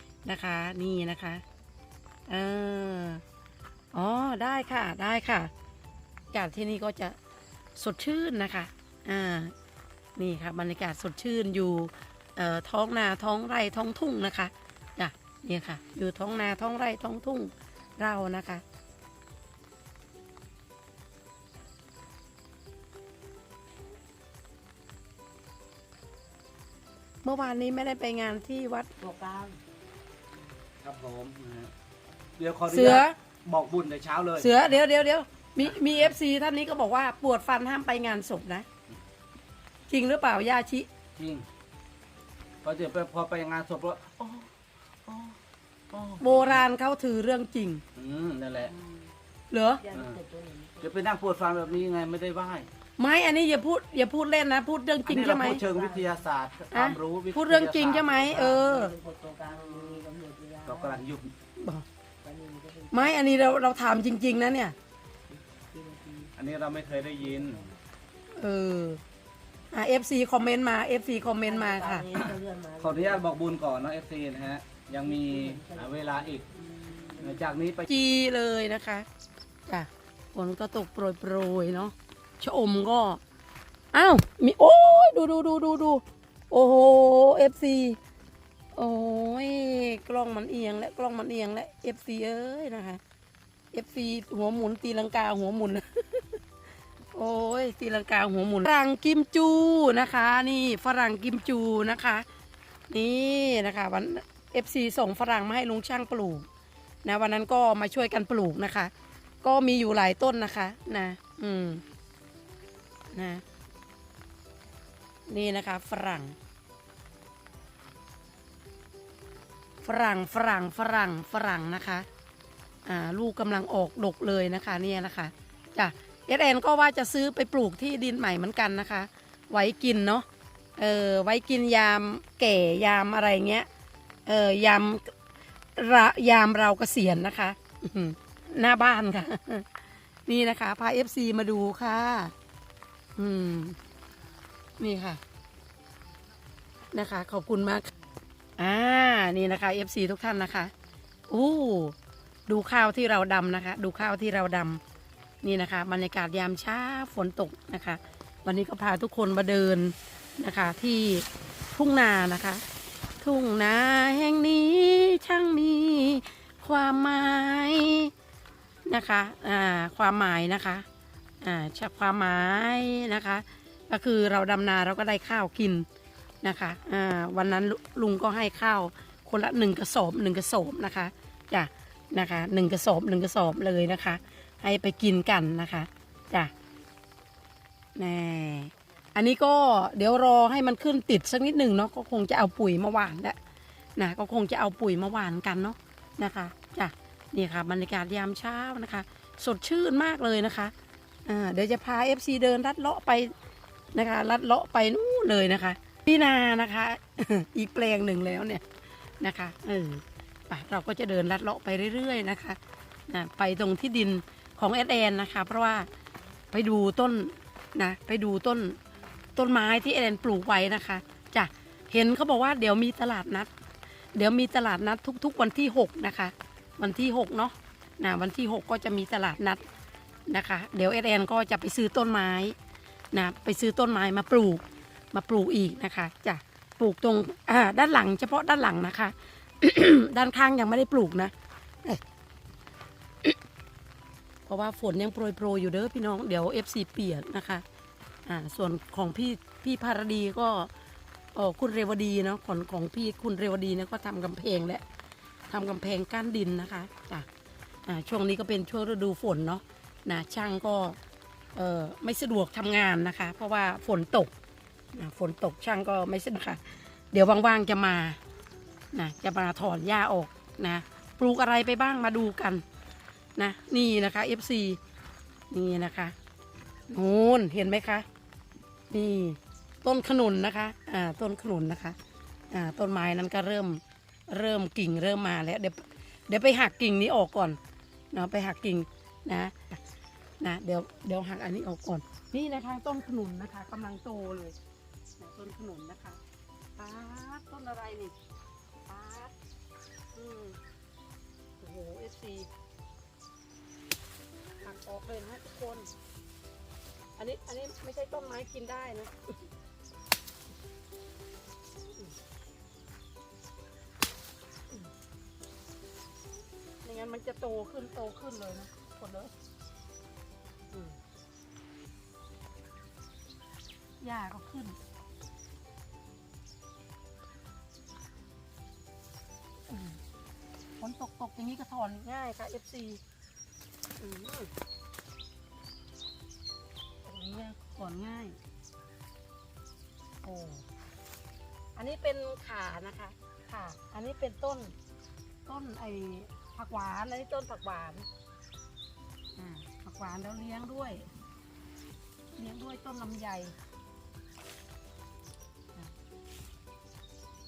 นะคะ นี่นะคะเอออ๋อได้ค่ะได้ค่ะอากาศที่นี่ก็จะสดชื่นนะคะอ่านี่ค่ะบรรยากาศสดชื่นอยู่เอ่อท้องนาท้องไร่ท้องทุ่งนะคะจ้ะนี่ค่ะ อยู่ท้องนาท้องไร่ท้องทุ่งเรานะคะ เมื่อวานนี้ไม่ได้ไปงานที่วัด ตัวกลางครับผมนะฮะเดี๋ยวขออนุเสือ ญาตบอกบุญในเช้าเลย เสือเดี๋ยวเดี๋ยวเดี๋ยวมีมีเอฟซีท่านนี้ก็บอกว่าปวดฟันห้ามไปงานศพนะ จริงหรือเปล่ายาชิ จริงพอเดี๋ยวไปพอไปงานศพแล้วโอ้โอ้โอ้โบราณเขาถือเรื่องจริง อืมนั่นแหละเหรอ ยันเกิดตัวหนึ่งจะไปนั่งปวดฟันแบบนี้ไงไม่ได้ไหว้ ไม่อันนี้อย่าพูดอย่าพูดเล่นนะ พูดเรื่องจริงอันนี้ใช่ไหมเราพูดเชิงวิทยาศาสตร์ความรู้วิทยาศาสตพูดเรื่องจริงใช่ไหมเออเป็นคนตัวกลางมีกำหนดเวลาเรากำลังยุบบอกตอนนี้ก็เป็นไม่อันนี้เราเราถามจริง ๆ นะเนี่ยกี่นาทีอันนี้เราไม่เคยได้ยิน เอออ่าเอฟซีคอมเมนต์มาเอฟซีคอมเมนต์มาค่ะตอนนี้ก็เลื่อนมาขออนุญาตบอกบุญก่อนเนาะเอฟซีนะฮะ ยังมีเวลาอีก จากนี้ไป จีเลยนะคะจ้ะฝนก็ตกโปรยๆเนาะ ชะอมก็ อ้าว มี โอ้ยดูดูดูดูดูโอ้โหเอฟซีโอ้ยกล้องมันเอียงและกล้องมันเอียงและเอฟซีเอ้ยนะคะเอฟซีหัวหมุนตีลังกาหัวหมุน โอ้ยตีลังกาหัวหมุนฝรั่งกิมจูนะคะ นี่ฝรั่งกิมจูนะคะ นี่นะคะวันเอฟซีส่งฝรั่งมาให้ลุงช่างปลูกนะวันนั้นก็มาช่วยกันปลูกนะคะ ก็มีอยู่หลายต้นนะคะ นะ อืม นะนี่นะคะฝรั่ง ฝรั่งฝรั่งฝรั่งฝรั่งนะคะอ่าลูกกำลังออกดกเลยนะคะเนี่ยนะคะจ้ะเอสแอนก็ว่าจะซื้อไปปลูกที่ดินใหม่เหมือนกันนะคะ ไว้กินเนาะเออไว้กินยามแก่ยามอะไรเงี้ยเออยามระยามเราเกษียณนะคะหน้าบ้านค่ะ นี่นะคะพาเอฟซีมาดูค่ะ อืม นี่ค่ะ นะคะ ขอบคุณมาก อ่า นี่นะคะเอฟซีทุกท่านนะคะอู้ดูข้าวที่เราดำนะคะ ดูข้าวที่เราดำนี่นะคะบรรยากาศยามเช้าฝนตกนะคะ วันนี้ก็พาทุกคนมาเดินนะคะ ที่ทุ่งนานะคะ ทุ่งนาแห่งนี้ช่างมีความหมายนะคะ อ่า ความหมายนะคะ อ่าชักความหมายนะคะ ก็คือเราดำนาเราก็ได้ข้าวกินนะคะอ่าวันนั้นลุงก็ให้ข้าวคนละหนึ่งกระสอบหนึ่งกระสอบนะคะจ้ะนะคะหนึ่งกระสอบหนึ่งกระสอบเลยนะคะ ให้ไปกินกันนะคะจ้ะแน่อันนี้ก็เดี๋ยวรอให้มันขึ้นติดสักนิดหนึ่งเนาะก็คงจะเอาปุ๋ยมาหว่านแล้วนะก็คงจะเอาปุ๋ยมาหว่านกันเนาะนะคะจ้ะนี่ค่ะบรรยากาศยามเช้านะคะ สดชื่นมากเลยนะคะ อ่าเดี๋ยวจะพา FC เดินลัดเลาะไปนะคะลัดเลาะไปนู่นเลยนะคะพี่นานะคะ อีกแปลงหนึ่งแล้วเนี่ยนะคะเออไปเราก็จะเดินลัดเลาะไปเรื่อยๆนะคะนะไปตรงที่ดินของแอดแอนนะคะ เพราะว่าไปดูต้นนะไปดูต้นต้นไม้ที่เอเลนปลูกไว้นะคะจ้ะเห็นเขาบอกว่าเดี๋ยวมีตลาดนัด เดี๋ยวมีตลาดนัดทุก ๆ วันที่ 6 นะคะ วันที่ 6 เนาะนะวันที่ 6 ก็จะมีตลาดนัด นะคะ เดี๋ยวเอเลนก็จะไปซื้อต้นไม้นะไปซื้อต้นไม้มาปลูกมาปลูกอีกนะคะจะปลูกตรงด้านหลังเฉพาะด้านหลังนะคะ ด้านข้างยังไม่ได้ปลูกนะ เพราะว่าฝนยังโปรยๆอยู่เด้อพี่น้องเดี๋ยว FC เปียกนะคะอ่าส่วนของพี่พี่ภารดีก็ออคุณเรวดีเนาะของของพี่คุณเรวดีเนี่ยก็ทำกำแพงและทำกำแพงกั้นดินนะคะจ้ะอ่าช่วงนี้ก็เป็นช่วงฤดูฝนเนาะ นะช่างก็ไม่สะดวกทำงานนะคะ เพราะว่าฝนตกนะฝนตกช่างก็ไม่สะดวกค่ะ เดี๋ยวว่างๆจะมานะจะมาถอนหญ้าออกนะปลูกอะไรไปบ้างมาดูกันนะนี่นะคะ FC นี่นะคะนู่นเห็นไหมคะ นี่ต้นขนุนนะคะอ่าต้นขนุนนะคะอ่าต้นไม้นั้นก็เริ่มเริ่มกิ่งเริ่มมาแล้วเดี๋ยวเดี๋ยวไปหักกิ่งนี้ออกก่อนเนาะไปหักกิ่งนะ นะเดี๋ยวเดี๋ยวหักอันนี้ออกก่อน นี่นะคะต้นขนุนนะคะกำลังโตเลยนะต้นขนุนนะคะป้านี่ปาดอืมโอ้โหเอฟซีหักออกเลยนะทุกคน อันนี้อันนี้ไม่ใช่ต้นไม้กินได้นะไม่งั้นมันจะโตขึ้นโตขึ้นเลยนะคนเลย หญ้าก็ขึ้น ฝนตกตกอย่างนี้ก็ถอนง่ายค่ะ FC อืมตรงนี้ถอนง่าย โอ้ อันนี้เป็นขานะคะ ค่ะ อันนี้เป็นต้น ต้นไอผักหวานอันนี้ต้นผักหวาน อ่า หวานแล้วเลี้ยงด้วย เลี้ยงด้วยต้นลำไย